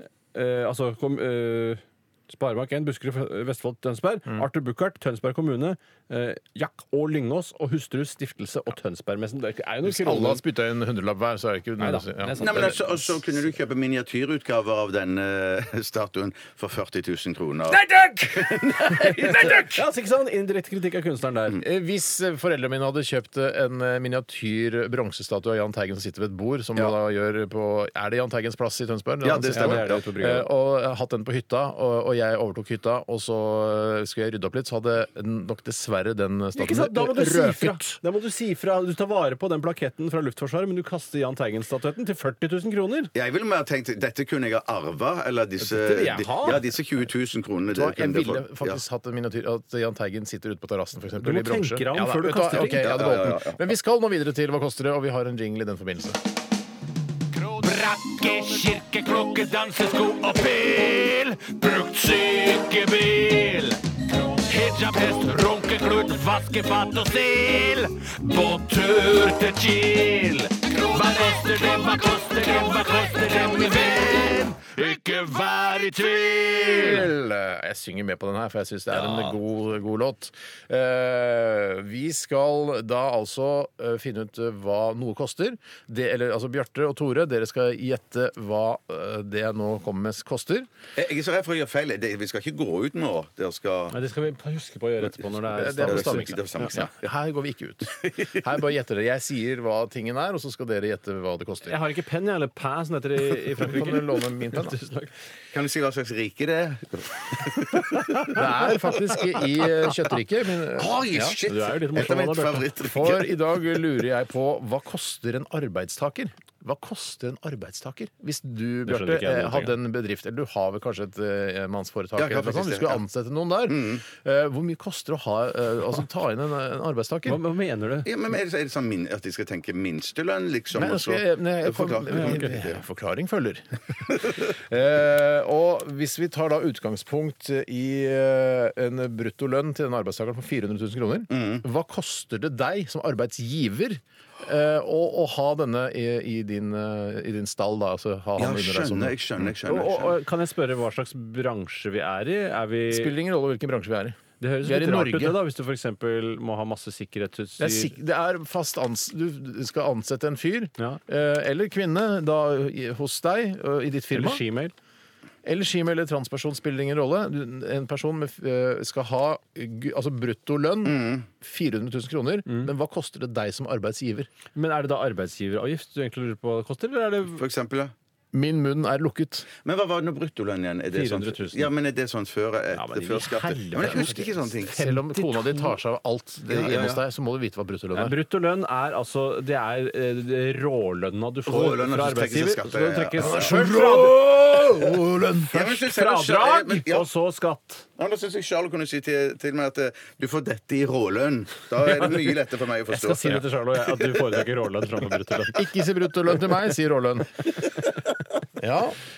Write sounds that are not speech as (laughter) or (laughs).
eh, Altså kom, eh, Sparebank1 Buskerud Vestfold Tønsberg, Mm. Arthur Buchardt, Tønsberg kommune, eh, Jack og Lyngås og Hustru Stiftelse og Tønsbergmessen. Det er jo noen Hvis alle kroner. har spytta inn en hundrelapp hver, så er det ikke Nei da, noe å si. det er sant. Nei, men altså, og så kunne du kjøpe miniatyrutgaver av denne eh, statuen for 40 000 kroner. Nei, Ja, altså, ikke sånn indirekte kritikk av kunstneren der. Eh, Hvis eh, foreldrene mine hadde kjøpt eh, en eh, miniatyr bronsestatue av Jahn Teigen som sitter ved et bord, som man da gjør på Er det Jahn Teigens plass i Tønsberg? Ja, Han det sitter stemmer. der. Ja, det er det ute på brygga. Eh, Og eh, hatt den på hytta, og, og jeg overtok hytta, og så eh, skulle jeg rydde opp litt, så hadde n- nok dessverre den Ikke statuen sant? Da må du si fra. røket. Da må du si fra. Du tar vare på den plaketten fra Luftforsvaret, men du kaster Jahn Teigen-statuetten til 40 000 kroner. Jeg ville mer tenkt dette kunne jeg ha arva, eller disse, Dette vil jeg de- ha. ja, disse 20 000 kronene. Så det jeg kunne det ville fått- faktisk hatt en miniatyr At Jahn Teigen sitter ute på terrassen, f.eks. Du må tenke deg om før du kaster ting. Men vi skal nå videre til Hva koster det? Og vi har en jingle i den forbindelse. Brakke, kirkeklokke, dansesko og pil. Brukt sykebil. Hijabhest, runkeklut, vaskefat og stil. På tur til Kiel. Hva koster det, hva koster det, hva koster det, min venn? Ikke vær i tvil. Vel, eh, Jeg synger med på den her, for jeg syns det er en god, god låt. Eh, vi skal da altså eh, finne ut eh, hva noe koster. Det, eller, altså Bjarte og Tore, dere skal gjette hva eh, det jeg nå kommer med, koster. Jeg jeg er så redd for å gjøre feil. Det- Vi skal ikke gå ut nå. Dere skal Nei, det skal vi huske på å gjøre etterpå når det Eh, Det er er på det er- stammiksa. det er på stammiksa. Ja. Her går vi ikke ut. Her bare gjetter dere. Jeg sier hva tingen er, og så skal dere gjette hva det koster. Jeg har ikke penn, jeg, eller pæ, som det heter i, i Kan Frankrike. (laughs) du låne min penn, da? Tusen takk. Kan du si hva slags rike det er? Det er faktisk i eh, kjøttriket. men, eh, Oi, ja. shit! du er jo Et litt av morsom, mitt da, Bjarte. For favorittriker. i dag lurer jeg på hva koster en arbeidstaker? Hva koster en arbeidstaker? Hvis du Bjarte, ikke jeg eh, noe, hadde en bedrift, eller du har vel kanskje et eh, mannsforetak, Ja, jeg har eller noe faktisk sånt, du det, skulle ja. Mm. ansette noen der. Eh, Hvor mye koster det å ha, eh, altså, ta inn en, en arbeidstaker? Hva, hva mener du? Ja, men er det, er det sånn min, at de skal tenke minstelønn, liksom? Nei, og så- altså, nå skal jeg, nei, jeg kom, Forklar. eh, forklaring følger. (laughs) eh, og hvis vi tar da utgangspunkt i eh, en bruttolønn til denne arbeidstakeren på 400 000 kroner, hva koster det deg som arbeidsgiver eh, å, å ha denne i, i, din, eh, i din stall? Da, altså, ha Ja, han under deg som- skjønner, jeg skjønner. jeg Og, skjønner, jeg og, skjønner. og, kan jeg spørre hva slags bransje vi er i? Er vi Spiller ingen rolle hvilken bransje vi er i. Det høres vi er litt i rart ut, Norge. det, da, hvis du f.eks. må ha masse Det er, sik sikkerhetsutstyr. det er fast ans Du skal ansette en fyr Ja. eh, eller kvinne da, i, hos deg eh, i ditt firma. Eller skimail. Eller skime eller transperson spiller ingen rolle. Du- En person med, f- eh, skal ha gu- altså bruttolønn, Mm. 400 000 kroner, men hva koster det deg som arbeidsgiver? Men er det da arbeidsgiveravgift du egentlig lurer på hva det koster, eller er det For eksempel, ja. Min munn er lukket. Men hva var det nå bruttolønn igjen? Er det 400 000. Sånn, ja, men er det sånn før etter men i før skatt? Ja, helvete. men jeg husker ikke sånne ting. Selv om kona di tar seg av alt det Ja, ja, hjemme hos ja. deg, så må du vite hva bruttolønn Nei, er. brutto lønn er altså Det er eh, det rålønna du får Rålønna fra som trekkes i arbeidsgiver. skatt, Så skal det ja, ja. trekkes Ja, først fra- Ja, men jeg synes- jeg- fradrag, men- ja. og så skatt. Ja, men Da syns jeg Charlo kunne si til, til meg at eh, du får dette i rålønn. Da er det mye lettere for meg å Jeg skal forstå. si det til Charlo, jeg, at du foretrekker rålønn framfor bruttolønn. Ikke si bruttolønn til meg, si (laughs) rålønn. Ja,